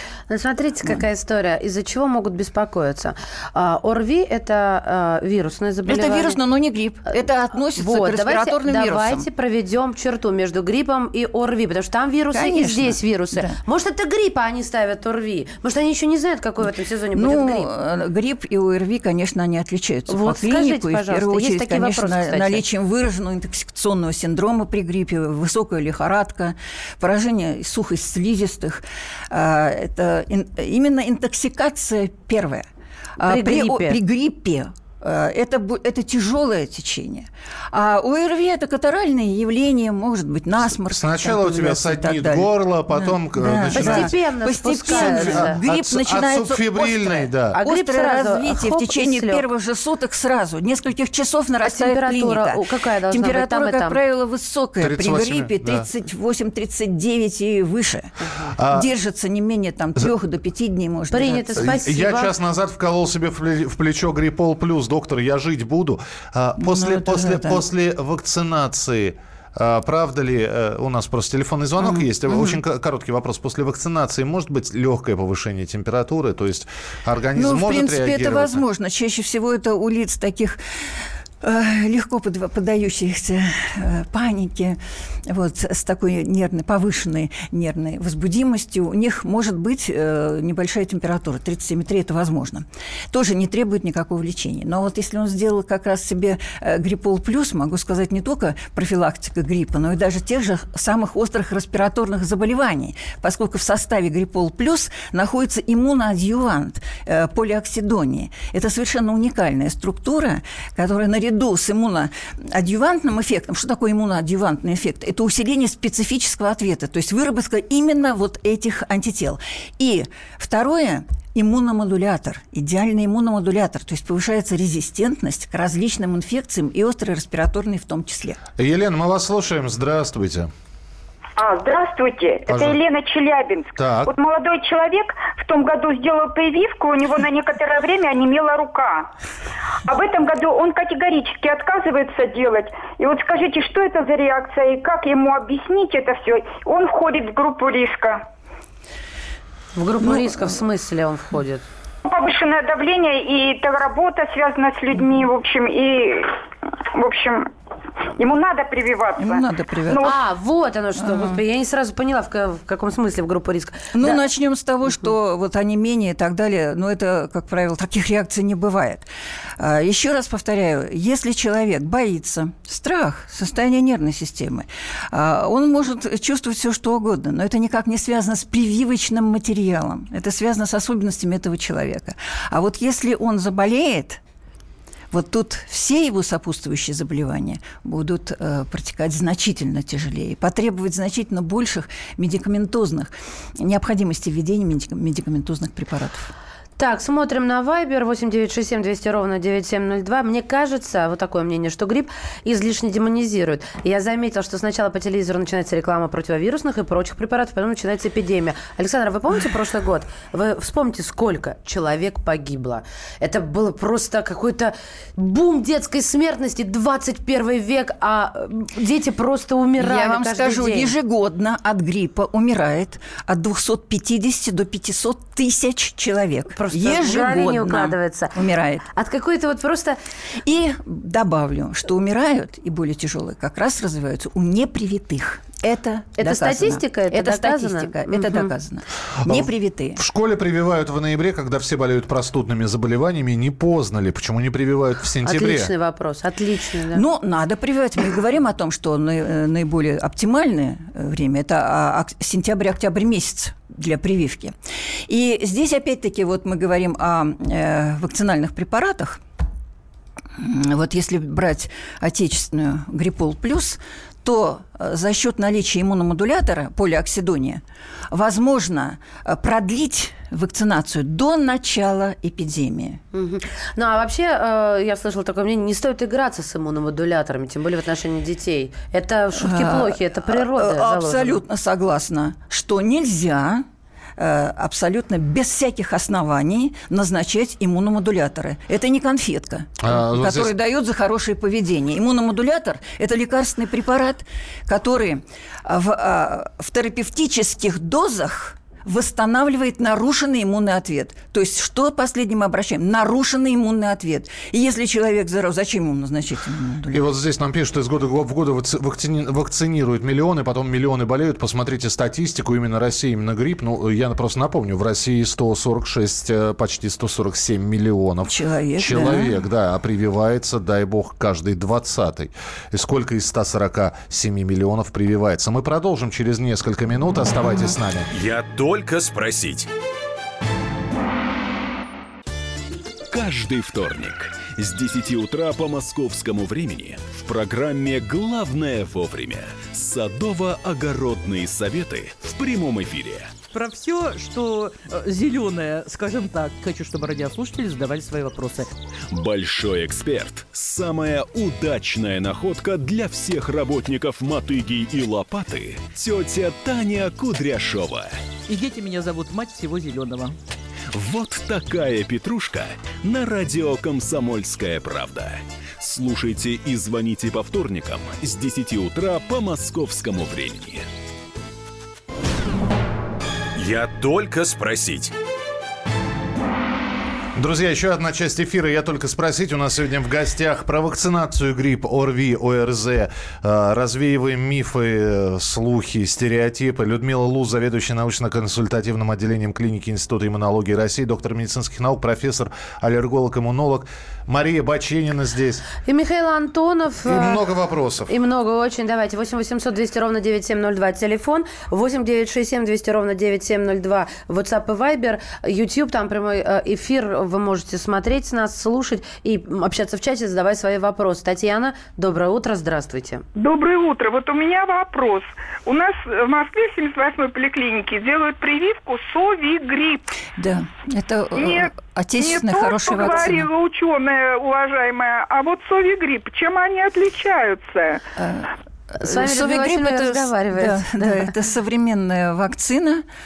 Ну, смотрите, какая история. Из-за чего могут беспокоиться? А, ОРВИ – это вирусное заболевание. Это вирусно, но не грипп. Это относится Вот, к давайте, респираторным давайте вирусам. проведем черту между гриппом и ОРВИ, потому что там вирусы Конечно. и здесь вирусы. Да. Может, это грипп, а они ставят ОРВИ? Может, они еще не знают, какой в этом сезоне Ну, будет грипп? э, грипп и ОРВИ, конечно, они отличаются Вот по клинику. скажите, и в первую есть очередь, конечно, вопросы, наличием выраженного интоксикационного синдрома при гриппе, высокая лихорадка, поражение сухость слизистых. А, Это именно интоксикация первая. А При о- гриппе. При гриппе это, бу- это тяжелое течение. А ОРВИ – это катаральное явление, может быть, насморк. Сначала там у тебя саднит горло, потом Да, э, да. начинается... Постепенно Постепенно. спускается. Грипп От- от начинается субфибрильной, острое. да. А грипп Острое сразу, развитие хоп, в течение первых же суток сразу. Нескольких часов нарастает температура клиника. у- какая должна быть Температура, там и как там? правило, высокая. 38, При гриппе да. 38-39 и выше. А- Держится не менее там, трех до пяти дней, может Принято, держаться. спасибо. Я час назад вколол себе в плечо Гриппол Плюс. Доктор, я жить буду. А, После, Ну, это после, да. после вакцинации, а, правда ли, э, у нас просто телефонный звонок есть, очень ко- короткий вопрос. После вакцинации может быть легкое повышение температуры? То есть организм Ну, в может принципе, это реагировать? на- возможно. Чаще всего это у лиц таких легко подва- поддающихся э, панике, вот, с такой нервной, повышенной нервной возбудимостью, у них может быть э, небольшая температура, 37,3 – это возможно. Тоже не требует никакого лечения. Но вот если он сделал как раз себе э, гриппол плюс, могу сказать, не только профилактика гриппа, но и даже тех же самых острых респираторных заболеваний, поскольку в составе гриппол плюс находится иммуноадъювант э, полиоксидонии. Это совершенно уникальная структура, которая наряду с иммуноадъювантным эффектом, что такое иммуноадъювантный эффект? Это усиление специфического ответа, то есть выработка именно вот этих антител. И второе иммуномодулятор, идеальный иммуномодулятор, то есть повышается резистентность к различным инфекциям и острой респираторной в том числе. Елена, мы вас слушаем. Здравствуйте. А, здравствуйте, Пожалуйста. это Елена Челябинск. Так. Вот молодой человек в том году сделал прививку, у него на некоторое время онемела рука. А в этом году он категорически отказывается делать. И вот скажите, что это за реакция и как ему объяснить это все? Он входит в группу риска. В Ну, группу риска в смысле он входит? Повышенное давление и работа связана с людьми, в общем, и, в общем, ему надо прививаться. Ему надо прививаться. Ну, А, вот оно что. Господи, я не сразу поняла, в, в каком смысле в группу риска. Ну, Да. начнем с того, что вот онемение и так далее, но это, как правило, таких реакций не бывает. А, Еще раз повторяю, если человек боится, страх, состояние нервной системы, а, он может чувствовать все что угодно, но это никак не связано с прививочным материалом. Это связано с особенностями этого человека. А вот если он заболеет, вот тут все его сопутствующие заболевания будут э, протекать значительно тяжелее, потребовать значительно больших медикаментозных необходимости введения медика- медикаментозных препаратов. Так, смотрим на Viber 8967 200 ровно 9702. Мне кажется, вот такое мнение, что грипп излишне демонизирует. Я заметил, что сначала по телевизору начинается реклама противовирусных и прочих препаратов, потом начинается эпидемия. Александр, вы помните прошлый год? Вы вспомните, сколько человек погибло. Это было просто какой-то бум детской смертности, 21 век, а дети просто умирали Я вам скажу, день. ежегодно от гриппа умирает от 250 до 500 тысяч человек. Просто в голове ежегодно не укладывается. умирает. От какой-то вот просто... И добавлю, что умирают, и более тяжелые, как раз развиваются у непривитых. Это Это доказано. статистика? Это Это доказано? статистика, это Мгм. доказано. Непривитые. В школе прививают в ноябре, когда все болеют простудными заболеваниями. Не поздно ли? Почему не прививают в сентябре? Отличный вопрос, отличный, да. Ну, надо прививать. Мы говорим о том, что э, наиболее оптимальное время – это а, ок- сентябрь-октябрь месяц для прививки. И здесь, опять-таки, вот мы говорим о э, вакцинальных препаратах. Вот если брать отечественную Гриппол плюс, то э, за счет наличия иммуномодулятора полиоксидония возможно э, продлить вакцинацию до начала эпидемии. Мгм. Ну, а вообще, э, я слышала такое мнение, не стоит играться с иммуномодуляторами, тем более в отношении детей. Это шутки плохи, это природа заложена. Абсолютно согласна, что нельзя абсолютно без всяких оснований назначать иммуномодуляторы. Это не конфетка, А, вот который здесь- дает за хорошее поведение. Иммуномодулятор – это лекарственный препарат, который в, а, в терапевтических дозах восстанавливает нарушенный иммунный ответ. То есть, что последним мы обращаем? Нарушенный иммунный ответ. И если человек здоров, зачем ему назначать иммуномодулятор? И вот здесь нам пишут, что из года в год вакци- вакцини- вакцинируют миллионы, потом миллионы болеют. Посмотрите статистику, именно Россия, именно грипп. Ну, я просто напомню, в России 146, э, почти 147 миллионов Человек, человек, да. а прививается, дай бог, каждый двадцатый. И сколько из 147 миллионов прививается? Мы продолжим через несколько минут. Оставайтесь с нами. Я только спросить. Каждый вторник с 10 утра по московскому времени в программе «Главное вовремя» садово-огородные советы в прямом эфире. Про все, что зеленое, скажем так, хочу, чтобы радиослушатели задавали свои вопросы. Большой эксперт. Самая удачная находка для всех работников мотыги и лопаты. Тетя Таня Кудряшова. И дети меня зовут мать всего зеленого. Вот такая петрушка на радио «Комсомольская правда». Слушайте и звоните по вторникам с 10 утра по московскому времени. Только спросить. Друзья, еще одна часть эфира. Я только спросить. У нас сегодня в гостях про вакцинацию грипп, ОРВИ, ОРЗ. Э, Развеиваем мифы, слухи, стереотипы. Людмила Лу, заведующая научно-консультативным отделением клиники Института иммунологии России, доктор медицинских наук, профессор, аллерголог, иммунолог. Мария Баченина здесь. И Михаил Антонов. И много вопросов. И много очень. Давайте. 8 800 200 ровно 9702. Телефон. 8 967 200 ровно 9702. WhatsApp и Viber. YouTube. Там прямой э, Вы можете смотреть нас, слушать и общаться в чате, задавать свои вопросы. Татьяна, доброе утро. Здравствуйте. Доброе утро. Вот у меня вопрос. У нас в Москве в 78-й поликлинике делают прививку Совигрипп. Да, это э, Не, отечественная не то, хорошая что вакцина. говорила ученая, уважаемая, а вот Совигрипп, чем они отличаются? С вами Совигрипп это, да, да, Да. это современная вакцина.